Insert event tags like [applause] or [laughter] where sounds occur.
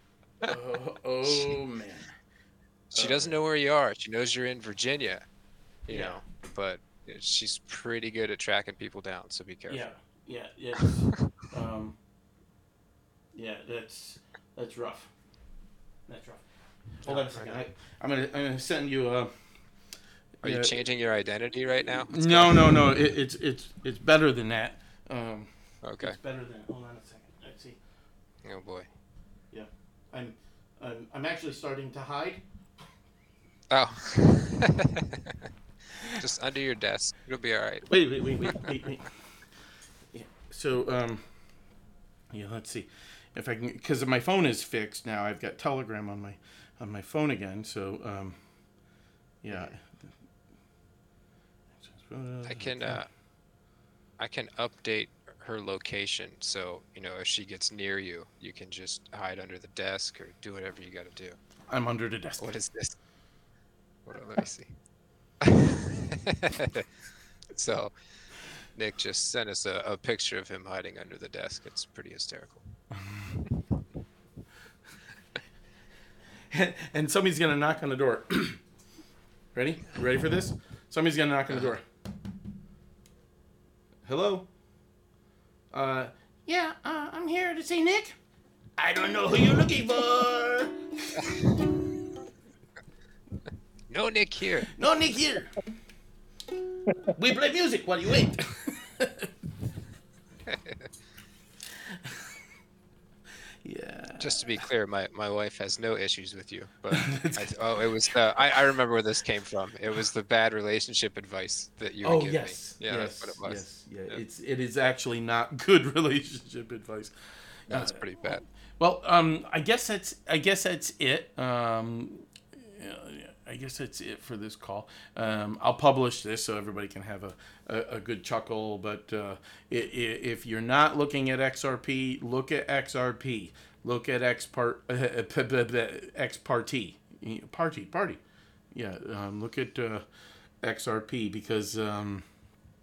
Oh, oh man. She Oh. doesn't know where you are. She knows you're in Virginia. You Yeah. know, but she's pretty good at tracking people down. So be careful. Yeah, yeah, [laughs] yeah. um, yeah, that's that's rough. That's rough. Hold on a second. I, I'm gonna I'm gonna send you a. Are you changing your identity right now? What's No, no, no. It, it's it's it's better than that. Um, Okay. It's better than. Hold on a second. Let's see. Oh boy. Yeah, I'm I'm I'm actually starting to hide. Oh. [laughs] just under your desk. It'll be all right. Wait, wait, wait, wait, wait, wait. [laughs] Yeah. So, um, yeah, let's see if I can, because my phone is fixed now. I've got Telegram on my on my phone again. So, um, yeah. I can uh, I can update her location so you know if she gets near you, you can just hide under the desk or do whatever you got to do. I'm under the desk. What is this? Hold on, let me see. [laughs] so, Nick just sent us a, a picture of him hiding under the desk. It's pretty hysterical. [laughs] and somebody's gonna knock on the door. [clears throat] Ready? Ready for this? Somebody's gonna knock on the door. Hello. Uh, yeah, uh, I'm here to see Nick. I don't know who you're looking for. No Nick here. No Nick here. We play music while you wait. yeah. Just to be clear, my, my wife has no issues with you. But [laughs] I, oh, it was the I, I remember where this came from. It was the bad relationship advice that you Oh yes. me. Yeah, yes, it was. Yes. Yeah. Yeah. It's it is actually not [laughs] good relationship advice. That's pretty bad. Well, um, I guess that's I guess that's it. Um, I guess that's it for this call. Um, I'll publish this so everybody can have a, a, a good chuckle. But uh, if you're not looking at XRP, look at XRP. Look at X part [laughs] X party party party. Yeah, um, look at uh, XRP because um,